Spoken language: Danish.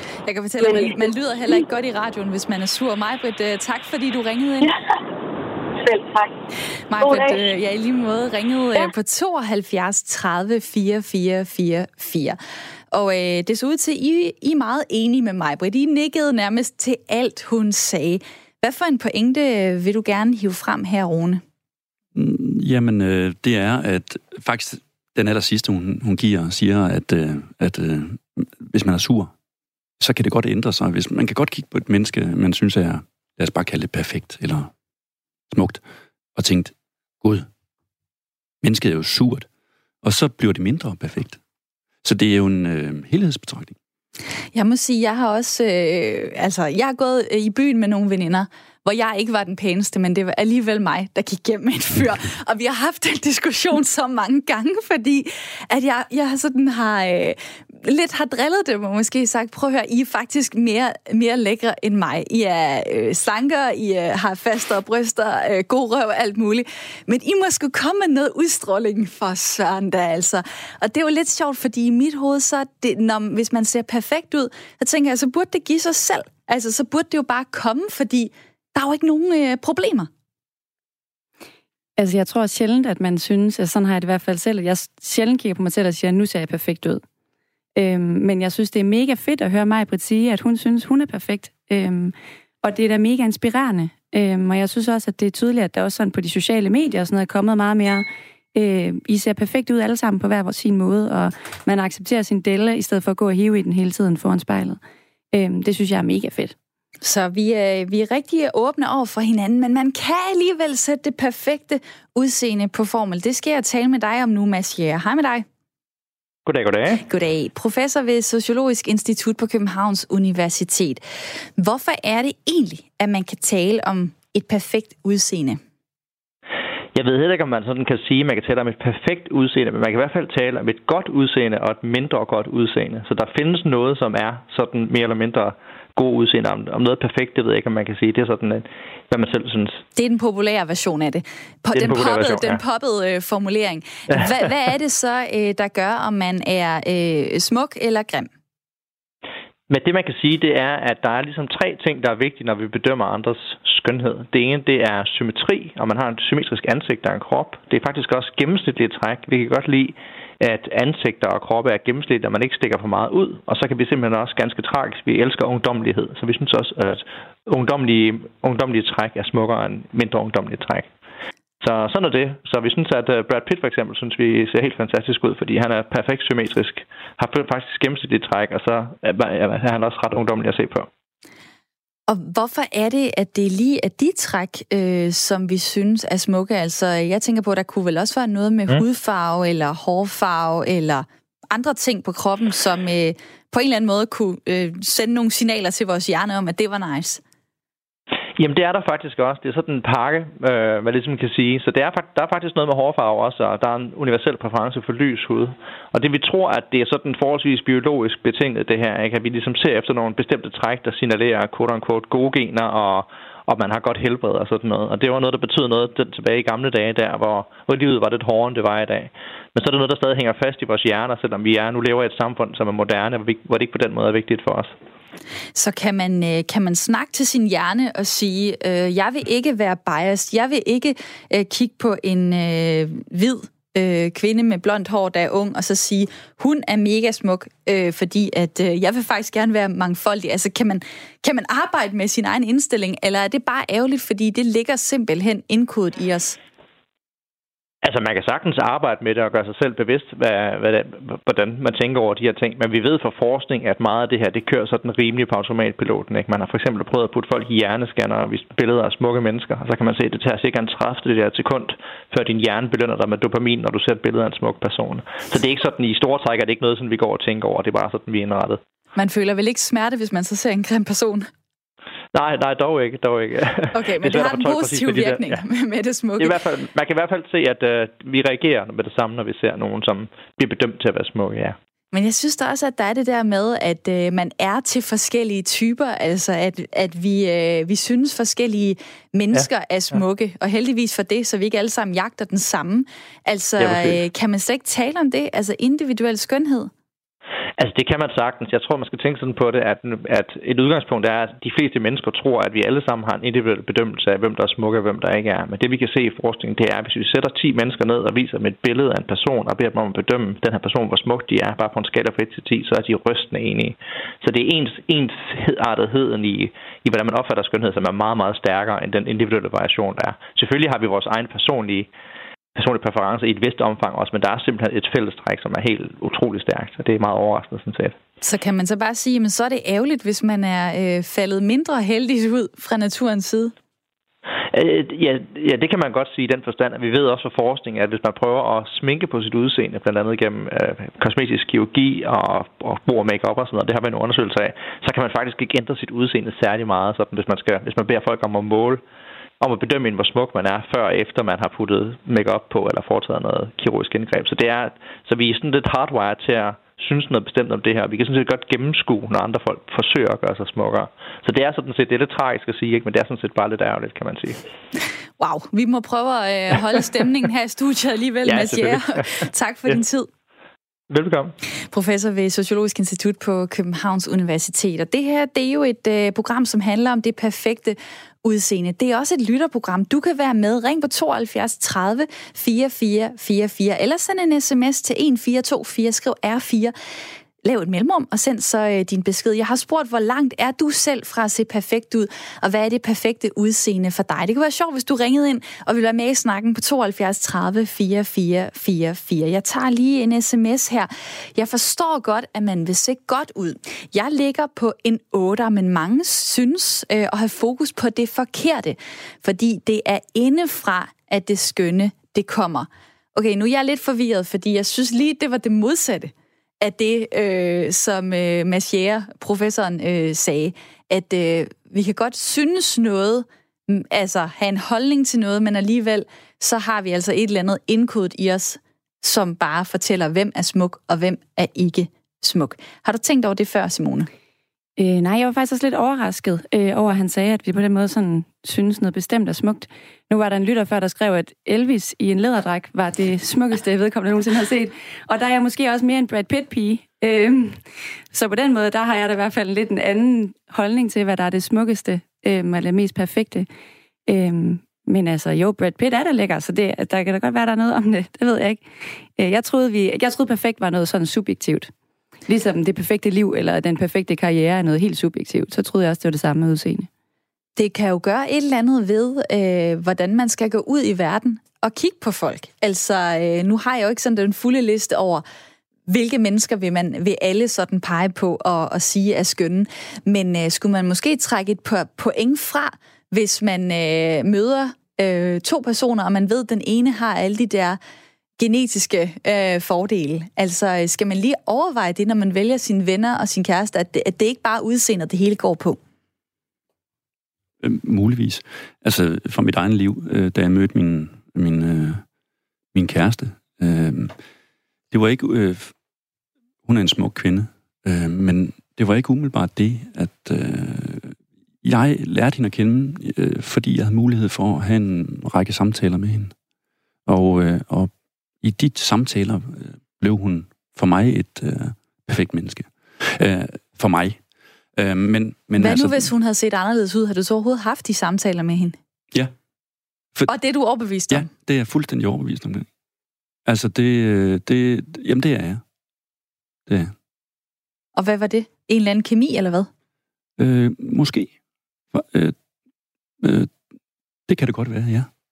Jeg kan fortælle, at Men- man, man lyder heller ikke godt i radioen, hvis man er sur. Majbrit, øh, tak fordi du ringede ind. Ja. Selv tak. Majbrit, øh, jeg i lige måde ringede Ja. øh, på 72 30 4444. Og øh, det så ud til, I, I er meget enige med mig, Britt. I nikkede nærmest til alt, hun sagde. Hvad for en pointe øh, vil du gerne hive frem her, Rune? Mm, jamen, øh, det er, at faktisk den aller sidste, hun, hun giver, siger, at, øh, at øh, hvis man er sur, så kan det godt ændre sig. Hvis, man kan godt kigge på et menneske, man synes er, lad os bare kalde det perfekt, eller smukt, og tænkt, gud, mennesket er jo surt, og så bliver det mindre perfekt. Så det er jo en øh, helhedsbetragtning. Jeg må sige, jeg har også, øh, altså, jeg har gået øh, i byen med nogle veninder, hvor jeg ikke var den pæneste, men det var alligevel mig, der gik med en fyr. Og vi har haft den diskussion så mange gange, fordi at jeg, jeg sådan har øh, lidt har drillet dem, og måske sagt, prøv at høre, I er faktisk mere, mere lækre end mig. I er øh, slankere, I øh, har fastere bryster, øh, god røv, alt muligt. Men I må sgu komme med noget udstråling for søren da, altså. Og det er jo lidt sjovt, fordi i mit hoved, så det, når, hvis man ser perfekt ud, så tænker jeg, så burde det give sig selv. Altså, så burde det jo bare komme, fordi der er jo ikke nogen øh, problemer. Altså, jeg tror sjældent, at man synes, at sådan har jeg det i hvert fald selv, at jeg sjældent kigger på mig selv og siger, nu ser jeg perfekt ud. Øhm, men jeg synes, det er mega fedt at høre mig, Britt, sige, at hun synes, hun er perfekt. Øhm, og det er da mega inspirerende. Øhm, og jeg synes også, at det er tydeligt, at der også sådan på de sociale medier og sådan noget, er kommet meget mere... Øh, I ser perfekt ud alle sammen på hver sin måde, og man accepterer sin delle, i stedet for at gå og hive i den hele tiden foran spejlet. Øhm, det synes jeg er mega fedt. Så vi er, vi er rigtig åbne over for hinanden, men man kan alligevel sætte det perfekte udseende på formel. Det skal jeg tale med dig om nu, Mads Jæger. Hej med dig. Goddag, goddag. Goddag. Professor ved Sociologisk Institut på Københavns Universitet. Hvorfor er det egentlig, at man kan tale om et perfekt udseende? Jeg ved heller ikke, om man sådan kan sige, at man kan tale om et perfekt udseende, men man kan i hvert fald tale om et godt udseende og et mindre godt udseende. Så der findes noget, som er sådan mere eller mindre god udseende. Om, om noget er perfekt, det ved jeg ikke, om man kan sige. Det er sådan, hvad man selv synes. Det er den populære version af det. På, det den, den poppede, version, ja. den poppede øh, formulering. Hva, hvad er det så, øh, der gør, om man er øh, smuk eller grim? Men det, man kan sige, det er, at der er ligesom tre ting, der er vigtige, når vi bedømmer andres skønhed. Det ene, det er symmetri, og man har en symmetrisk ansigt og en krop. Det er faktisk også gennemsnitlige træk. Vi kan godt lide at ansigter og kroppe er gennemsnit, og man ikke stikker for meget ud. Og så kan vi simpelthen også ganske tragisk, vi elsker ungdommelighed. Så vi synes også, at ungdomlige, ungdomlige træk er smukkere end mindre ungdomlige træk. Så sådan er det. Så vi synes, at øh, Brad Pitt for eksempel, synes vi ser helt fantastisk ud, fordi han er perfekt symmetrisk, har faktisk gennemsnitligt træk, og så er han også ret ungdommelig at se på. Og hvorfor er det, at det lige er de træk, øh, som vi synes er smukke? Altså, jeg tænker på, at der kunne vel også være noget med mm. hudfarve, eller hårfarve, eller andre ting på kroppen, som øh, på en eller anden måde kunne øh, sende nogle signaler til vores hjerne om, at det var nice. Jamen, det er der faktisk også. Det er sådan en pakke, øh, hvad ligesom kan sige. Så det er, der er faktisk noget med hårfarve også, og der er en universel præference for lys hud. Og det vi tror, at det er sådan forholdsvis biologisk betinget, det her, ikke? at vi ligesom ser efter nogle bestemte træk, der signalerer quote-unquote gode gener, og, og man har godt helbred og sådan noget. Og det var noget, der betød noget den, tilbage i gamle dage der, hvor, hvor livet var lidt hårdere, end det var i dag. Men så er det noget, der stadig hænger fast i vores hjerner, selvom vi er nu lever i et samfund, som er moderne, hvor, vi, hvor det ikke på den måde er vigtigt for os. Så kan man, øh, kan man snakke til sin hjerne og sige, øh, jeg vil ikke være biased, jeg vil ikke øh, kigge på en øh, hvid øh, kvinde med blondt hår, der er ung, og så sige, hun er mega smuk, øh, fordi at øh, jeg vil faktisk gerne være mangfoldig. Altså, kan man, kan man arbejde med sin egen indstilling, eller er det bare ærgerligt, fordi det ligger simpelthen indkodet i os? Altså, man kan sagtens arbejde med det og gøre sig selv bevidst, hvad, hvad det, hvordan man tænker over de her ting. Men vi ved fra forskning, at meget af det her, det kører sådan rimelig på automatpiloten. Ikke? Man har for eksempel prøvet at putte folk i hjerneskanner og vist billeder af smukke mennesker. Og så kan man se, at det tager cirka en 30 det der sekund, før din hjerne belønner dig med dopamin, når du ser et billede af en smuk person. Så det er ikke sådan, i store træk er det ikke noget, som vi går og tænker over. Det er bare sådan, vi er indrettet. Man føler vel ikke smerte, hvis man så ser en grim person? Nej, nej, dog ikke, dog ikke. Okay, men det, det har en positiv virkning de med, med det smukke. I hvert fald, man kan i hvert fald se, at uh, vi reagerer med det samme, når vi ser nogen, som bliver bedømt til at være smukke, ja. Men jeg synes da også, at der er det der med, at øh, man er til forskellige typer, altså at, at vi, øh, vi synes forskellige mennesker ja, er smukke, ja. og heldigvis for det, så vi ikke alle sammen jagter den samme. Altså, ja, øh, kan man slet ikke tale om det, altså individuel skønhed? Altså, det kan man sagtens. Jeg tror, man skal tænke sådan på det, at, at et udgangspunkt er, at de fleste mennesker tror, at vi alle sammen har en individuel bedømmelse af, hvem der er smuk og hvem der ikke er. Men det, vi kan se i forskningen, det er, at hvis vi sætter 10 mennesker ned og viser dem et billede af en person og beder dem om at bedømme den her person, hvor smuk de er, bare på en skala fra 1 til 10, så er de rystende enige. Så det er ens, ensartetheden i, i, hvordan man opfatter skønhed, som er meget, meget stærkere end den individuelle variation, der er. Selvfølgelig har vi vores egen personlige personlige præferencer i et vist omfang også, men der er simpelthen et fællestræk, som er helt utrolig stærkt, og det er meget overraskende sådan set. Så kan man så bare sige, men så er det ærgerligt, hvis man er øh, faldet mindre heldigt ud fra naturens side? Øh, ja, ja, det kan man godt sige i den forstand, at vi ved også fra forskning, at hvis man prøver at sminke på sit udseende, blandt andet gennem øh, kosmetisk kirurgi og, og brug af make-up og sådan noget, det har vi en undersøgelse af, så kan man faktisk ikke ændre sit udseende særlig meget, sådan, hvis man, skal, hvis man beder folk om at måle om at bedømme, hvor smuk man er, før og efter man har puttet makeup på eller foretaget noget kirurgisk indgreb. Så, det er, så vi er sådan lidt hardwired til at synes noget bestemt om det her. Vi kan sådan set godt gennemskue, når andre folk forsøger at gøre sig smukkere. Så det er sådan set, det er lidt tragisk at sige, ikke? men det er sådan set bare lidt ærgerligt, kan man sige. Wow, vi må prøve at øh, holde stemningen her i studiet alligevel, ja, Mads Tak for ja. din tid. Velkommen. Professor ved Sociologisk Institut på Københavns Universitet. Og det her, det er jo et øh, program, som handler om det perfekte udseende. Det er også et lytterprogram. Du kan være med. Ring på 72 30 44 44, eller send en sms til 1424, skriv R4 lav et mellemrum og send så øh, din besked. Jeg har spurgt, hvor langt er du selv fra at se perfekt ud, og hvad er det perfekte udseende for dig? Det kunne være sjovt, hvis du ringede ind og ville være med i snakken på 72 30 44 44. Jeg tager lige en sms her. Jeg forstår godt, at man vil se godt ud. Jeg ligger på en 8, men mange synes øh, at have fokus på det forkerte, fordi det er indefra, at det skønne, det kommer. Okay, nu er jeg lidt forvirret, fordi jeg synes lige, det var det modsatte af det, øh, som øh, Machier, professoren, øh, sagde, at øh, vi kan godt synes noget, mm, altså have en holdning til noget, men alligevel så har vi altså et eller andet indkodet i os, som bare fortæller, hvem er smuk og hvem er ikke smuk. Har du tænkt over det før, Simone? Øh, nej, jeg var faktisk også lidt overrasket øh, over, at han sagde, at vi på den måde sådan synes noget bestemt er smukt. Nu var der en lytter før, der skrev, at Elvis i en læderdragt var det smukkeste, jeg vedkommende nogensinde har set. Og der er jeg måske også mere en Brad Pitt-pige. Øh, så på den måde, der har jeg da i hvert fald lidt en anden holdning til, hvad der er det smukkeste, øh, eller det mest perfekte. Øh, men altså, jo, Brad Pitt er da lækker, så det, der kan da godt være, der er noget om det. Det ved jeg ikke. Øh, jeg troede, vi, jeg troede perfekt var noget sådan subjektivt. Ligesom det perfekte liv eller den perfekte karriere er noget helt subjektivt, så troede jeg også, det var det samme med udseende. Det kan jo gøre et eller andet ved, øh, hvordan man skal gå ud i verden og kigge på folk. Altså, øh, nu har jeg jo ikke sådan den fulde liste over, hvilke mennesker vil man vil alle sådan pege på og, og sige er skønne. Men øh, skulle man måske trække et par point fra, hvis man øh, møder øh, to personer, og man ved, at den ene har alle de der genetiske øh, fordele. Altså, øh, skal man lige overveje det, når man vælger sine venner og sin kæreste, at det, at det ikke bare udseendet, det hele går på? Øh, muligvis. Altså, fra mit eget liv, øh, da jeg mødte min, min, øh, min kæreste, øh, det var ikke... Øh, hun er en smuk kvinde, øh, men det var ikke umiddelbart det, at øh, jeg lærte hende at kende, øh, fordi jeg havde mulighed for at have en række samtaler med hende. Og, øh, og i de samtaler øh, blev hun for mig et øh, perfekt menneske. Øh, for mig. Øh, men, men Hvad altså, nu, hvis hun havde set anderledes ud? Har du så overhovedet haft de samtaler med hende? Ja. For, og det er du overbevist om? Ja, det er jeg fuldstændig overbevist om det. Altså, det, øh, det, jamen, det er jeg. Det er jeg. Og hvad var det? En eller anden kemi, eller hvad? Øh, måske. Øh, øh, det kan det godt være, ja